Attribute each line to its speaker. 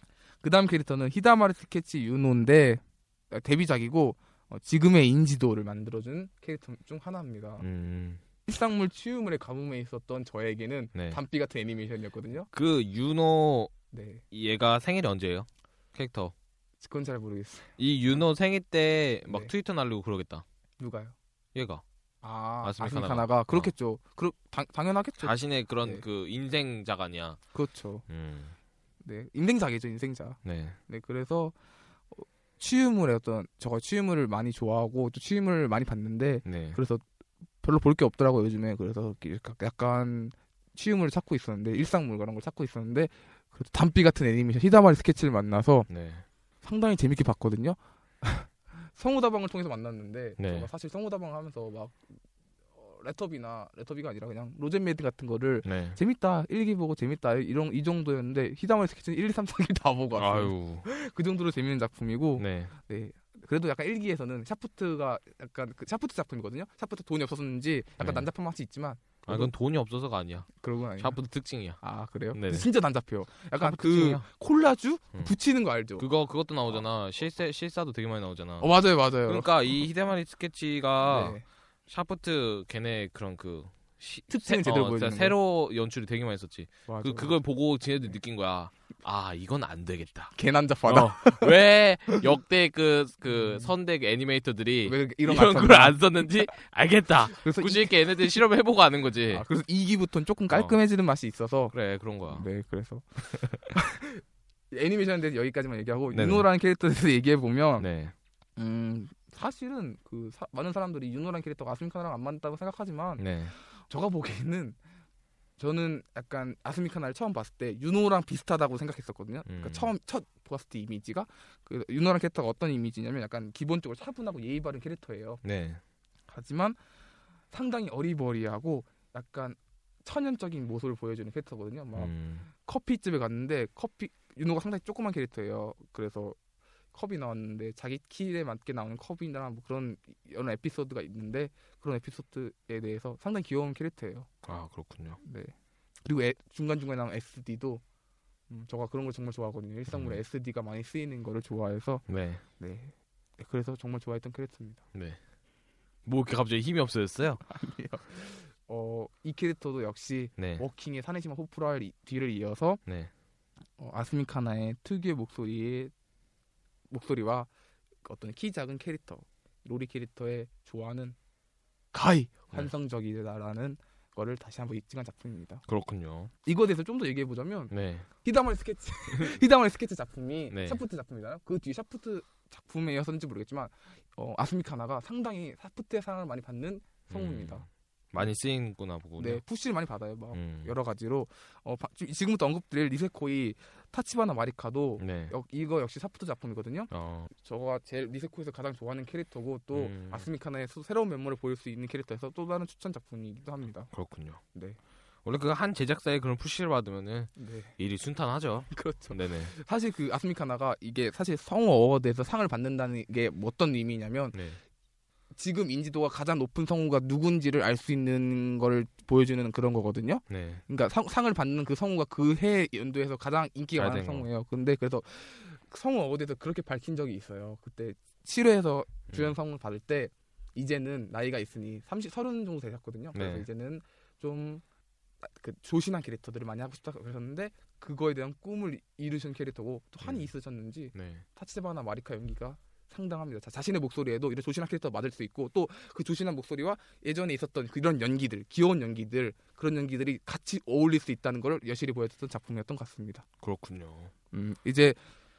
Speaker 1: 그다음 캐릭터는 히다마르 스케치 유노인데 아, 데뷔작이고 어, 지금의 인지도를 만들어준 캐릭터 중 하나입니다.
Speaker 2: 음.
Speaker 1: 일상물 치유물의 가뭄에 있었던 저에게는
Speaker 2: 네.
Speaker 1: 단비 같은 애니메이션이었거든요.
Speaker 2: 그 윤호
Speaker 1: 네,
Speaker 2: 얘가 생일이 언제예요? 캐릭터.
Speaker 1: 그건 잘 모르겠어요.
Speaker 2: 이 윤호 생일 때 막
Speaker 1: 네.
Speaker 2: 트위터 날리고 그러겠다.
Speaker 1: 누가요?
Speaker 2: 얘가
Speaker 1: 아,
Speaker 2: 아스미
Speaker 1: 아스미
Speaker 2: 카나가.
Speaker 1: 카나가 그렇겠죠. 그러, 당, 당연하겠죠.
Speaker 2: 어. 자신의 그런
Speaker 1: 네.
Speaker 2: 그 인생작 아니야.
Speaker 1: 그렇죠.
Speaker 2: 음.
Speaker 1: 네, 인생작이죠, 인생작.
Speaker 2: 네.
Speaker 1: 네, 그래서 어, 치유물의 어떤 저가 치유물을 많이 좋아하고 또 치유물을 많이 봤는데
Speaker 2: 네.
Speaker 1: 그래서 별로 볼 게 없더라고요 요즘에 그래서 이렇게 약간 치유물을 찾고 있었는데 일상물 그런 걸 찾고 있었는데 그래도 단비 같은 애니메이션 히다마리 스케치를 만나서
Speaker 2: 네.
Speaker 1: 상당히 재밌게 봤거든요. 성우다방을 통해서 만났는데
Speaker 2: 네.
Speaker 1: 제가 사실 성우다방 하면서 막 어, 레터비나 레터비가 아니라 그냥 로젠메이드 같은 거를
Speaker 2: 네.
Speaker 1: 재밌다 일기 보고 재밌다 이런 이 정도였는데 히다마리 스케치는 1, 2, 3, 4기 다 보고 왔어요.
Speaker 2: 아유.
Speaker 1: 그 정도로 재밌는 작품이고
Speaker 2: 네.
Speaker 1: 네. 그래도 약간 일기에서는 샤프트가 약간 그 샤프트 작품이거든요. 샤프트 돈이 없었는지 약간
Speaker 2: 네.
Speaker 1: 난잡한 맛이 있지만
Speaker 2: 아 그건 돈이 없어서가 아니야.
Speaker 1: 그런 건 아니에요.
Speaker 2: 샤프트 특징이야.
Speaker 1: 아 그래요?
Speaker 2: 네네.
Speaker 1: 진짜 난잡해요. 약간
Speaker 2: 샤프트
Speaker 1: 그
Speaker 2: 특징이야.
Speaker 1: 콜라주
Speaker 2: 음.
Speaker 1: 붙이는 거 알죠?
Speaker 2: 그거 그것도 나오잖아. 실세 실사도 되게 많이 나오잖아.
Speaker 1: 어 맞아요 맞아요.
Speaker 2: 그러니까 이 히데마리 스케치가
Speaker 1: 네.
Speaker 2: 샤프트 걔네 그런 그 시-
Speaker 1: 특징을
Speaker 2: 세-
Speaker 1: 제대로
Speaker 2: 어,
Speaker 1: 보여주는
Speaker 2: 진짜 새로 연출이 되게 많이 했었지.
Speaker 1: 맞아요.
Speaker 2: 그 그걸 보고 지네들 느낀 거야. 아 이건 안 되겠다.
Speaker 1: 개 난잡하다.
Speaker 2: 어, 왜 역대 그 그 선대 애니메이터들이
Speaker 1: 음. 왜 이렇게
Speaker 2: 이런,
Speaker 1: 이런,
Speaker 2: 걸 안 썼는지 알겠다.
Speaker 1: 그래서
Speaker 2: 굳이 어. 이렇게 얘네들 실험을 해보고 아는 거지.
Speaker 1: 이, 아, 그래서 2기부터는 조금 깔끔해지는 맛이 있어서
Speaker 2: 그래 그런 거야.
Speaker 1: 네 그래서 애니메이션에 대해서 여기까지만 얘기하고
Speaker 2: 네네.
Speaker 1: 윤호라는 캐릭터에 대해서 얘기해 보면
Speaker 2: 네.
Speaker 1: 음, 사실은 그 사- 많은 사람들이 윤호란 캐릭터가 아스미 카나랑 안 맞는다고 생각하지만
Speaker 2: 네.
Speaker 1: 저가 보기에는 저는 약간 아스미 카나를 처음 봤을 때 윤호랑 비슷하다고 생각했었거든요. 그러니까
Speaker 2: 음.
Speaker 1: 처음 첫 보았을 때 이미지가 그 윤호란 캐릭터가 어떤 이미지냐면 약간 기본적으로 차분하고 예의 바른 캐릭터예요.
Speaker 2: 네.
Speaker 1: 하지만 상당히 어리버리하고 약간 천연적인 모습을 보여주는 캐릭터거든요. 막
Speaker 2: 음.
Speaker 1: 커피집에 갔는데 커피 윤호가 상당히 조그만 캐릭터예요. 그래서 컵이 나왔는데 자기 키에 맞게 나오는 컵이나 뭐 그런 여러 에피소드가 있는데 그런 에피소드에 대해서 상당히 귀여운 캐릭터예요.
Speaker 2: 아 그렇군요.
Speaker 1: 네. 그리고 에- 중간중간에 나오는 SD도 음, 저가 그런 걸 정말 좋아하거든요. 일상물에
Speaker 2: 음.
Speaker 1: SD가 많이 쓰이는 거를 좋아해서
Speaker 2: 네.
Speaker 1: 네. 네, 그래서 정말 좋아했던 캐릭터입니다.
Speaker 2: 뭐 이렇게 갑자기 힘이 없어졌어요?
Speaker 1: 어, 이 캐릭터도 역시
Speaker 2: 네.
Speaker 1: 워킹의 사네시마 호프라의 이- 뒤를 이어서
Speaker 2: 네.
Speaker 1: 어, 아스미카나의 특유의 목소리의 목소리와 어떤 키 작은 캐릭터 로리 캐릭터의 좋아하는 가히 환상적이다라는 거를 다시 한번 입증한 작품입니다.
Speaker 2: 그렇군요.
Speaker 1: 이거에 대해서 좀 더 얘기해 보자면
Speaker 2: 네.
Speaker 1: 히다마리 스케치 히다마리 스케치 작품이
Speaker 2: 네.
Speaker 1: 샤프트 작품이잖아요. 그 뒤에 샤프트 작품에 이어서인지 모르겠지만 어, 아스미카나가 상당히 샤프트의 사랑을 많이 받는 성우입니다.
Speaker 2: 음. 많이 쓰인구나 보군요.
Speaker 1: 네, 푸시를 많이 받아요. 막
Speaker 2: 음.
Speaker 1: 여러 가지로 어, 바- 지- 지금부터 언급드릴 리세코이 타치바나 마리카도
Speaker 2: 네.
Speaker 1: 역- 이거 역시 샤프트 작품이거든요.
Speaker 2: 어.
Speaker 1: 저가 제일 리세코에서 가장 좋아하는 캐릭터고 또
Speaker 2: 음.
Speaker 1: 아스미카나의 수- 새로운 면모를 보일 수 있는 캐릭터에서 또 다른 추천 작품이기도 합니다.
Speaker 2: 그렇군요.
Speaker 1: 네.
Speaker 2: 원래 그 한 제작사의 그런 푸시를 받으면은
Speaker 1: 네,
Speaker 2: 일이 순탄하죠.
Speaker 1: 그렇죠.
Speaker 2: 네네.
Speaker 1: 사실 그 아스미카나가 이게 사실 성우 어워드에서 상을 받는다는 게 어떤 의미냐면
Speaker 2: 네.
Speaker 1: 지금 인지도가 가장 높은 성우가 누군지를 알 수 있는 걸 보여주는 그런 거거든요.
Speaker 2: 네.
Speaker 1: 그러니까 상, 상을 받는 그 성우가 그 해 연도에서 가장 인기가
Speaker 2: 잘
Speaker 1: 많은
Speaker 2: 된 거.
Speaker 1: 성우예요. 근데 그래서 성우 어워드에서 그렇게 밝힌 적이 있어요. 그때 7회에서
Speaker 2: 음.
Speaker 1: 주연 성우 받을 때 이제는 나이가 있으니 30, 30 정도 되셨거든요. 그래서
Speaker 2: 네.
Speaker 1: 이제는 좀 그 조신한 캐릭터들을 많이 하고 싶다 그러셨는데 그거에 대한 꿈을 이루신 캐릭터고 또 한이
Speaker 2: 음.
Speaker 1: 있으셨는지
Speaker 2: 네.
Speaker 1: 타치바나 마리카 연기가 상당합니다. 자, 자신의 목소리에도 이런 조신한 캐릭터 맞을 수 있고 또 그 조신한 목소리와 예전에 있었던 그런 연기들, 귀여운 연기들, 그런 연기들이 같이 어울릴 수 있다는 걸 여실히 보여줬던 작품이었던 것 같습니다.
Speaker 2: 그렇군요.
Speaker 1: 음, 이제